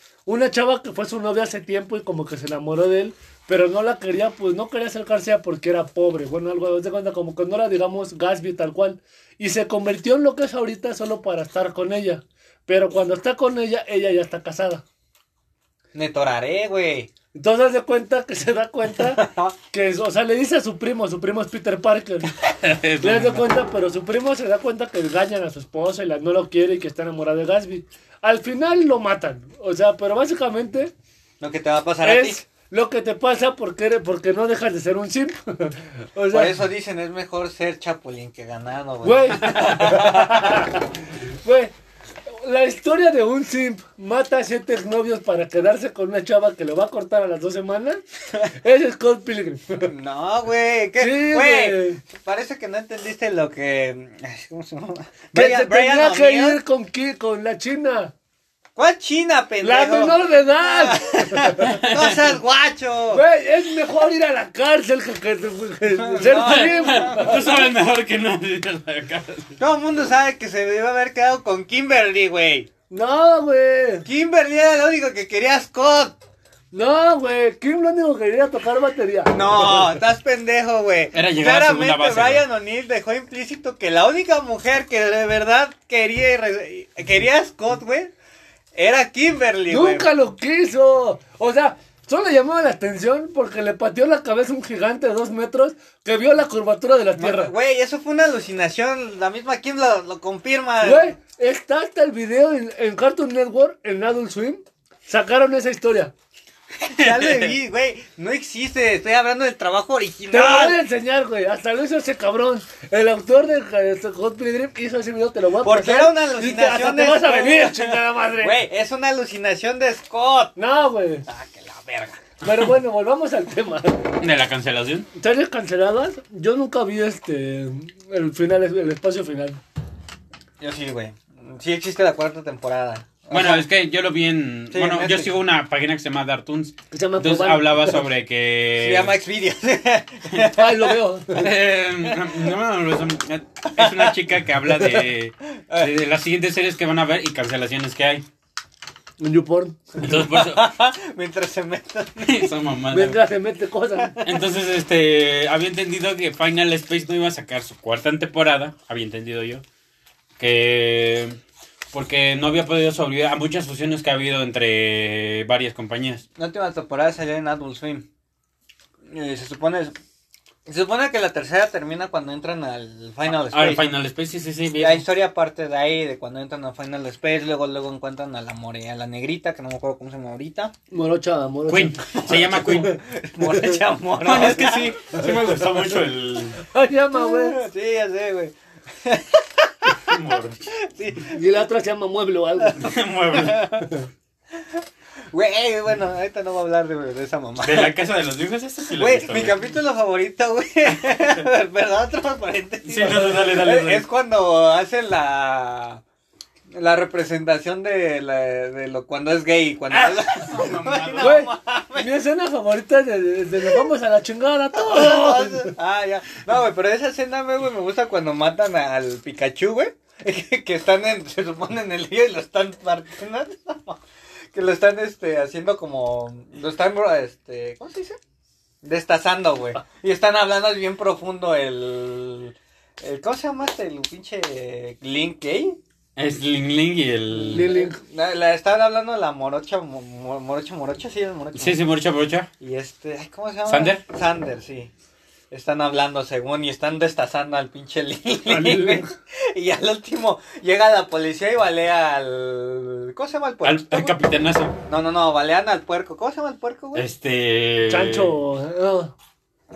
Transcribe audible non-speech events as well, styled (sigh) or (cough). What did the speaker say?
Una chava que fue su novia hace tiempo y como que se enamoró de él, pero no la quería, pues no quería acercarse a porque era pobre. Bueno, algo haz de cuenta como que no era, digamos, Gatsby tal cual. Y se convirtió en lo que es ahorita solo para estar con ella. Pero cuando está con ella, ella ya está casada. Netoraré, güey. Entonces haz de cuenta que se da cuenta que, es- o sea, le dice a su primo, su primo es Peter (laughs) Parker. Le das de cuenta, pero su primo se da cuenta que engañan a su esposa y la, no lo quiere y que está enamorada de Gatsby. Al final lo matan. O sea, pero básicamente Lo que te va a pasar a ti. es lo que te pasa porque, eres- porque no dejas de ser un simp. (laughs) O sea, Por eso dicen, es mejor ser chapulín que ganado, güey. güey. Güey, (laughs) La historia de un simp mata a siete novios para quedarse con una chava que lo va a cortar a las dos semanas. (laughs) Es Scott Pilgrim. No, güey. ¿qué? Sí, güey. güey. Parece que no entendiste lo que... ay, ¿Cómo se llama? Que Brian, se Brian tenía que O'Neill. ir con, qui- con la china. ¿Cuál china, La pendejo? menor de (laughs) edad. no seas guacho. Güey, es mejor ir a la cárcel que, que- que- que ser (laughs) No. simp. Tú sabes mejor que nadie de la casa. Todo el mundo sabe que se debió haber quedado con Kimberly, güey. No, güey. Kimberly era lo único que quería a Scott. No, güey. Kim lo único que quería era tocar batería. (laughs) (laughs) No, estás pendejo, güey. Era llegar a Claramente segunda base, Brian O'Neill dejó implícito que la única mujer que de verdad quería, y re- y- quería a Scott, güey, era Kimberly, güey. Nunca lo quiso. O sea, solo le llamaba la atención porque le pateó la cabeza un gigante de dos metros que vio la curvatura de la tierra. Güey, eso fue una alucinación. La misma Kim lo, lo confirma. Güey, está hasta el video en, en Cartoon Network, en Adult Swim. Sacaron esa historia. Ya lo vi, güey. No existe. Estoy hablando del trabajo Te lo voy a original. enseñar, güey. Hasta lo hizo ese cabrón. El autor de eh, Hot Pilgrim hizo ese video, te lo voy a Porque pasar. era una Y te- hasta alucinación te de vas a venir, Scott. chingada madre. Güey, es una alucinación de Scott. No, güey. Ah, que la verga. Pero bueno, volvamos al tema. ¿De la cancelación? ¿Series canceladas? Yo nunca vi este. El final, el espacio final. Yo sí, güey. Sí existe la cuarta temporada. O Bueno, sea, es que yo lo vi en. Sí, en bueno, yo Netflix. sigo una página que se llama Dartoons. Que se llama Entonces Cubano. (laughs) hablaba sobre que. se llama Xvideos. (laughs) Ay, lo veo. (laughs) Eh, no, no, no, es- es una chica que habla de, de las siguientes series que van a ver y cancelaciones que hay. En YouPorn. Entonces, por eso. Mientras se metan. (laughs) esa mamada. Mientras se mete cosas. Entonces, este, había entendido que Final Space no iba a sacar su cuarta temporada, había entendido yo, que porque no había podido sobrevivir a muchas fusiones que ha habido entre varias compañías. La última temporada salió en Adult Swim. Eh, se supone. Se supone que la tercera termina cuando entran al Final Space. Ahora Ah, Final Space, sí, sí, sí. La historia aparte de ahí, de cuando entran a Final Space, luego luego encuentran a la more, a la negrita, que no me acuerdo cómo se llama (laughs) ahorita. Morocha, morocha. (laughs) Queen, se (laughs) llama Queen. Morecha Bueno, mora. Ah, es que sí, sí me gustó mucho el (laughs) Ay, llama, güey. Sí, ya sé, güey. humor. Sí. Y la otra se llama Mueble o algo. mueble. Güey, bueno, ahorita no voy a hablar de, de esa mamá. De la casa de los dibujos, este sí lo he Güey, visto, mi güey. capítulo favorito, güey. (laughs) ¿Verdad? Otro paréntesis. Sí, no, no, dale, dale, Es- dale. Es cuando hace la. La representación de, la- de lo cuando es gay. Cuando Ah. (laughs) mamada. Güey, mi escena favorita de, de- de nos vamos a la chingada todos. Ah, ya. No, güey, pero esa escena, güey, güey, me gusta cuando matan al Pikachu, güey. (laughs) Que están en, se supone en el lío y lo están partiendo. (laughs) Que lo están, este, haciendo como, lo están, bro, este, ¿cómo se dice? Destazando, güey. Y están hablando bien profundo el, el ¿cómo se llama este, el pinche eh, Link gay? Es Ling Ling y el. Lin Link. La, la- estaban hablando la morocha, mo- mo- morocha, morocha, sí, es morocha. Sí, sí, Morcha Morcha. Y este, ay, ¿cómo se llama? ¿Sander? Sander, sí. Están hablando según y están destazando al pinche Al Link. Link. (laughs) y al último llega la policía y balea al. ¿Cómo se llama el puerco? Al, al capitanazo. No, no, no, balean al puerco. ¿Cómo se llama el puerco, güey? Este. Chancho. no,